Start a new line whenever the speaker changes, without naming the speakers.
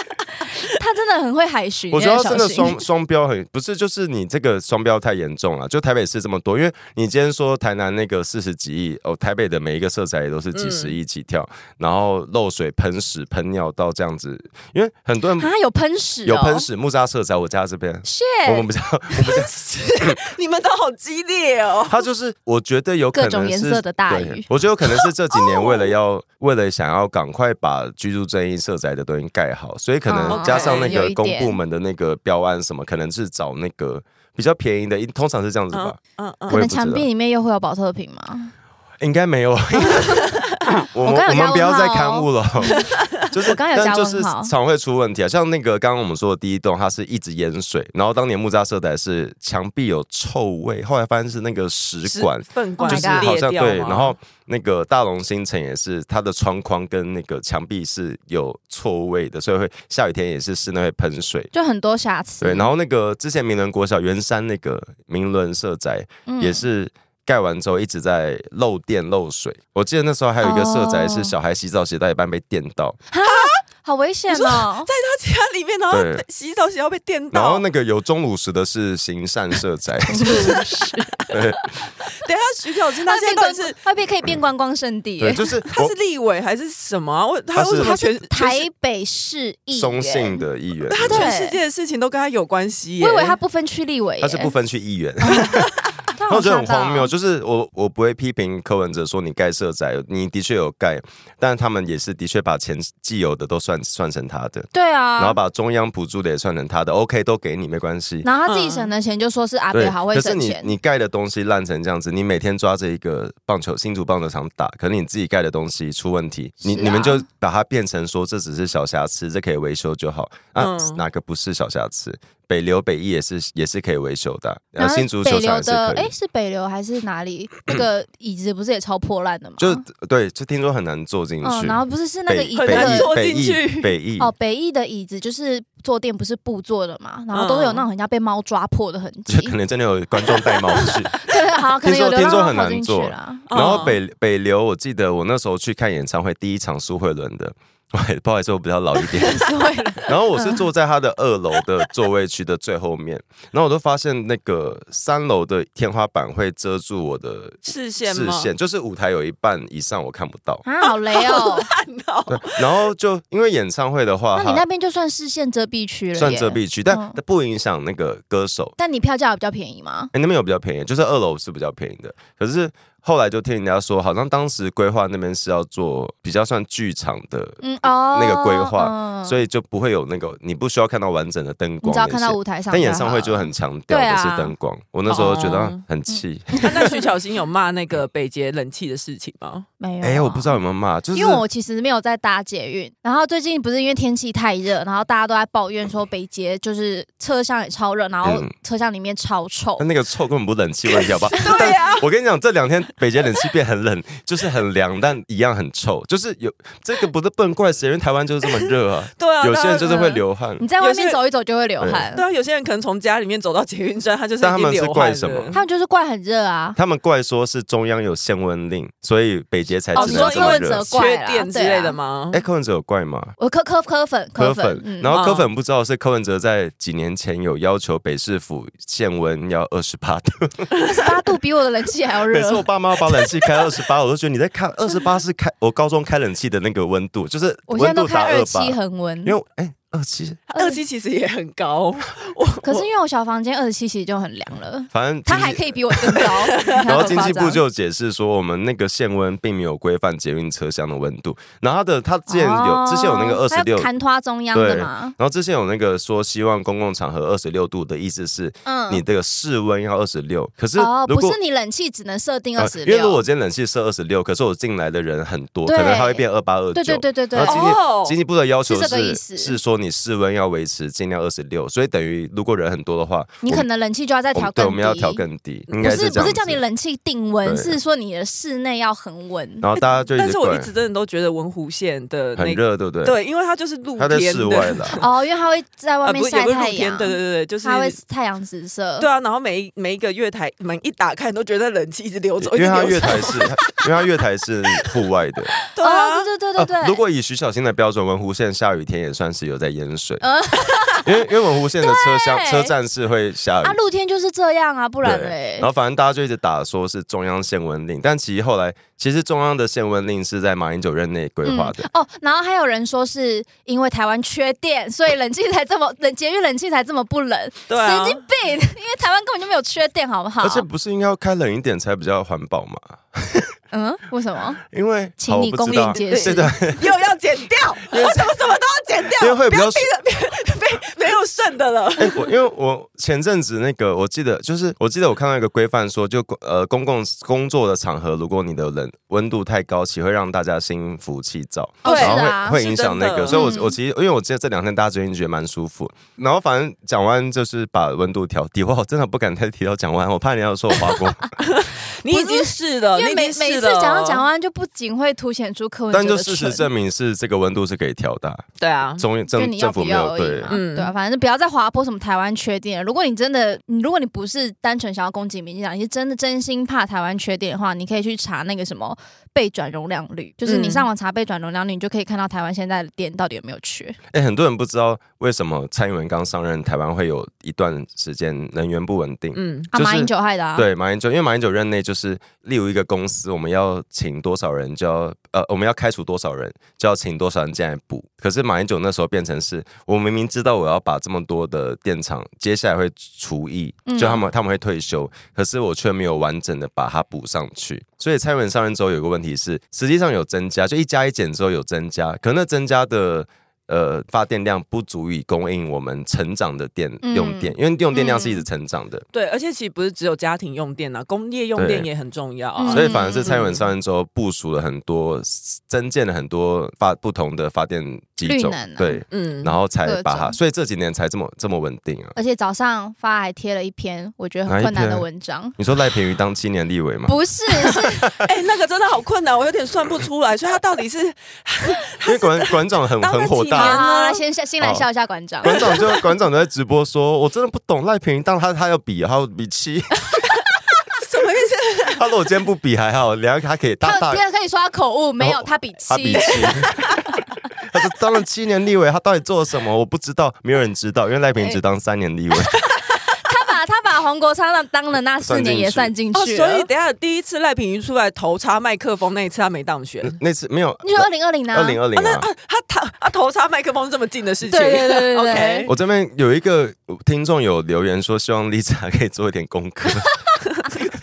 他真的很会海巡耶，欸
我觉得
小
真的
新
双双标很不是，就是你这个双标太严重了。就台北市这么多，因为你今天说台南那个四十几亿，哦，台北的每一个色彩也都是几十亿起跳，然后漏水、喷屎、喷尿到这样子，因为很多人
啊有喷屎、哦，
嗯有喷屎，木栅色彩，我家这边。
，shit，
我们不知道，
你们都好激烈哦！
他就是我觉得有可能
各种颜
是
色的大雨
对我觉得有可能是这几年为了要、 为了想要赶快把居住正义色彩的东西盖好，所以可
哦
能加上那
有
个
一
公
点
部门的那个标案什么，可能是找那个比较便宜的，一通常是这样子吧，
嗯嗯，
可
我也
能
不知道
墙壁里面又会有保特瓶吗？
应该 没有。我
我
们
刚有
我
加
们不要
问
再
号
刊物 了，就是
我刚有加
但就是
问号
常会出问题啊，像那个刚刚我们说的第一栋，它是一直淹水，然后当年木栅社宅是墙壁有臭味，后来发现是那个
是
食管
粪管
就是
把它
好像
裂掉吗
对，然后那个大龙新城也是，它的窗框跟那个墙壁是有错位的，所以会下雨天也是室内会喷水。
就很多瑕疵。
对，然
后、
嗯
后那个之前明伦国小圆山那个明伦社宅也是盖完之后一直在漏电漏水。我记得那时候还有一个社宅
哦
是小孩洗澡洗到一半被电到，
哦
好危险哦！
在他家里面，然后
对
被洗澡洗到被电
然
到
后，那个有钟乳石的是行善 社宅，
等一下徐巧芝，他
它
现在
变
到
观
底是
它变可以变观光胜地
对，
耶，
就是
他是
我
立委还是什么啊？我他
他是
为什么
它
全
是台北市议
松
员
信，的议员，
他
对
全世界的事情都跟他有关系耶？
我以为他不分区立委耶，
他是不分区议员。
他
我
好啊哦
觉得
像
很荒谬，就是我我不会批评柯文哲说你盖社宅，你的确有盖，但他们也是的确把前既有的都算算成他的，
对啊，
然后把中央补助的也算成他的，OK 都给你没关系。
然后他自己省的钱就说是阿北啊好会
嗯可是
省
你
钱，
你盖的东西烂成这样子，你每天抓着一个棒球新竹棒球场打，可是你自己盖的东西出问题，你、
是啊
你们就把它变成说这只是小瑕疵，这可以维修就好。啊，
嗯
哪个不是小瑕疵？北流北艺也是也是可以维修的啊，然
然
后
后
新竹
北
球场
流
也是
的
可以
哎。是北流还是哪里那个椅子不是也超破烂的吗？
就是对，就听说很难坐进去。
啊嗯，然后不是是那个
北
椅
很
北
难
翼
子
坐
北
进
翼
去
北翼
哦，北翼的椅子就是坐垫不是布做的嘛，然后都
嗯
有那种人家被猫抓破的痕迹
就，可能真的有观众带猫 去。
对，好，可能有
听说
流
听说
浪
很
猫跑
难
进去
做
啦。
嗯
然后北北流，我记得我那时候去看演唱会，第一场苏慧伦的。喂，不好意思，我比较老一点。
是为了。
然后我是坐在他的二楼的座位区的最后面，然后我都发现那个三楼的天花板会遮住我的
视线
视
吗？
线，就是舞台有一半以上我看不到
啊，好雷哦！
看到
对，然后就因为演唱会的话，
那你
它
那边就算视线遮蔽区了，
算遮。蔽区，但
嗯
不影响那个歌手。
但你票价有比较便宜吗？
哎、那边有比较便宜，就是二楼是比较便宜的。可是后来就听人家说，好像当时规划那边是要做比较算剧场的，
嗯哦，
那个规划
嗯
所以就不会有那个你不需要看到完整的灯
你
光
只
那
要
些。
看到舞台上就好了，
但演唱会就很强调
对
的
啊嗯
是灯光，我那时候觉得
哦
啊很气。
那那徐巧芯有骂那个北捷冷气的事情吗？
没有。
哎、我不知道。有没有骂，就是
因为我其实没有在搭捷运，然后最近不是因为天气太热，然后大家都在抱怨说北捷就是车厢也超热，然后
嗯
车厢里面超臭
但。那个臭根本不冷气问题，好 不好？
对
啊
呀、。
我跟你讲，这两天北京冷气变很冷，就是很凉，但一样很臭。就是有这个不是不能怪谁，因为台湾就是这么热 啊
对啊，
有些人就是会
嗯
流汗，
你在外
有些
面走一走就会流汗
对，啊，有些人可能从家里面走到捷运站，他就是
但他
已经
们是
流
怪
汗
什么
了
他。们就是怪很热啊。
他们怪说是中央有限温令，所以北捷才
哦，
只
你
能
说
这
柯
么
文
热
哲。
缺
怪啦
电之
对啊
类的吗？
哎，柯文哲有怪吗？
我柯柯柯粉
柯
粉
粉，，
嗯
然后柯粉不知道是柯文哲在几年前有要求北市府限温要二十八 度，
二十八度比我的冷气还要
每次
热
我。爸妈把冷气开二十八，我都觉得你在看二十八是开我高中开冷气的那个温度，就是
我现在
温
都
度打
开
二
二
八，
七恒温
因，为哎二七，
二七其实也很高，我
可是因为我小房间二十七其实就很凉了，
反正
它还
经济
可以比我更 高。然
然后经济部就解释说，我们那个限温并没有规范捷运车厢的温度。然后它的它之前有、
哦
之前有那个二十六，然
看拖中央的嘛，
后之前有那个说希望公共场合二十六度的意思是
嗯
你这个室温要二十六，可是
哦，
如
不
果、
是你冷气只能设定
呃
二十
因为如果
六
我，今天冷气设二十六，可是我进来的人很多，
对
可能它会变二八二九。
对对对对对
然，后经
今
济、
天哦
经济部的要求
是这个意
是
思
是说你室温要维持尽量二十六，所以等于如果人很多的话，
你
我
可
们
能冷气就要再
我
调
们
更
对
低，
我们要调更低，应
不
该这
是不
样
是
子。
叫你冷气定温，
对
是说你的室内要恒温。
然后大家就一
但
直
是我
怪
一直真的都觉得文湖线的
很
那个
热，对不对？
对，因为它就是露
他
天
在
的，
室外了，
哦，因为它会在 外
啊，
面
不是也
晒
不是露
太
天，
阳，
对对对对，就是
它会太阳直射。
对啊，然后每一每一个月台门一打开，你都觉得冷气一直流走，
因为他
一直流
月
走
台是，因为他月台是户外的。
对啊
哦，，对对对对
呃
对。
如果以徐小新的标准，文湖线下雨天也算是有在淹水
嗯，
因为因为文湖线的车厢
对
车站是会下雨
啊，。露天就是这样啊，不然
对
嘞，
然后反正大家就一直打说是中央限温令，但其实后来其实中央的限温令是在马英九任内规划的，
哦，然后还有人说是因为台湾缺电，所以冷气才这么 冷，节日冷气才这么不冷。
对啊
神经病！因为台湾根本就没有缺电，好不好？
而且不是应该要开冷一点才比较环保嘛？
嗯，为什么？
因为
请
好
你
我不
公
知道
平解释
这段
又要剪掉，我怎么什么都要剪掉，
因为会比
不要
较
逼的， 没没有剩的了。
哎、我因为我前阵子那个，我记得就是我记得我看到一个规范说，就公呃公共工作的场合，如果你的冷温度太高，其实会让大家心浮气躁，
哦
对
然后会、
啊
会影响那
是
个。
真的
所以我，
嗯
我其实因为我记得这两天大家最近觉得蛮舒服，然后反正 讲完就是把温度调低，哇，我真的不敢再提到讲完，我怕你要说我滑锅。
你已经试
哦
了，
因
你
为
已
每
经
每
试
次
了，
讲到讲完就不仅会凸显出柯文哲
但
的
就
蠢，
事实证明是这个温度是可以调的啊，
对啊，
中
就
政
你要
政府
不
没
要
有
而已
对
嘛，
嗯
对啊，反正不要再滑坡什么台湾缺点了。如果你真的，你如果你不是单纯想要攻击民进党，你是真的真心怕台湾缺点的话，你可以去查那个什么被转容量率，就是你
嗯
上网查被转容量率，你就可以看到台湾现在的店到底有没有缺。
哎、很多人不知道为什么蔡英文刚上任，台湾会有一段时间能源不稳定。
嗯
啊，
就是
马英九害的啊，
对马英九，因为马英九任内就是，例如一个公司，我们要请多少人就要呃，我们要开除多少人就要请多少人进来补。可是马英九那时候变成是，我明明知道我要把这么多的电厂接下来会除役，
嗯
就他们他们会退休，可是我却没有完整的把它补上去。所以蔡英文上任之后有一个问题是，实际上有增加，就一加一减之后有增加，可那增加的。呃，发电量不足以供应我们成长的电
嗯
用电，因为用电量是一直
嗯
成长的。
对，而且其实不是只有家庭用电啊，工业用电
对
也很重要
嗯
啊。
所以反而是蔡英文上任之后部署了很多，增建了很多发不同的发电机
绿
种，
能啊
对，
嗯，
然后才把
各
它，
种
所以这几年才这么这么稳定 啊。
而且早上发还贴了一篇我觉得
哪
很
一
困难
篇
的文章，
你说赖品妤当七年立委嘛？
不是 是
哎、那个真的好困难，我有点算不出来，所以他到底是
因为馆馆长很
当了
很火
几年
好
大，
好，来先先来笑一下馆长。
馆长就馆长就在直播说，我真的不懂赖品妤当他他要比，他要比七，
什么意思？
他说我今天不比还好，然后他可以大
他
大
第二可以说他口误，没有
哦
他比
他比
七，
七。 他说当了七年立委，他到底做了什么？我不知道，没有人知道，因为赖品妤只当三年立委。
他把他把黄国昌当了那四
算进
年也
去
算进
哦，
去
啊
所
了
以。等一下第一次赖品妤出来头插麦克风那一次他没当选，哦
那次没有，
你说哦二零二零呢？
二零二零嗯啊，
他他他头插麦克风是这么近的事情，
对对对对
OK，
我这边有一个听众有留言说，希望 Lisa 可以做一点 功课。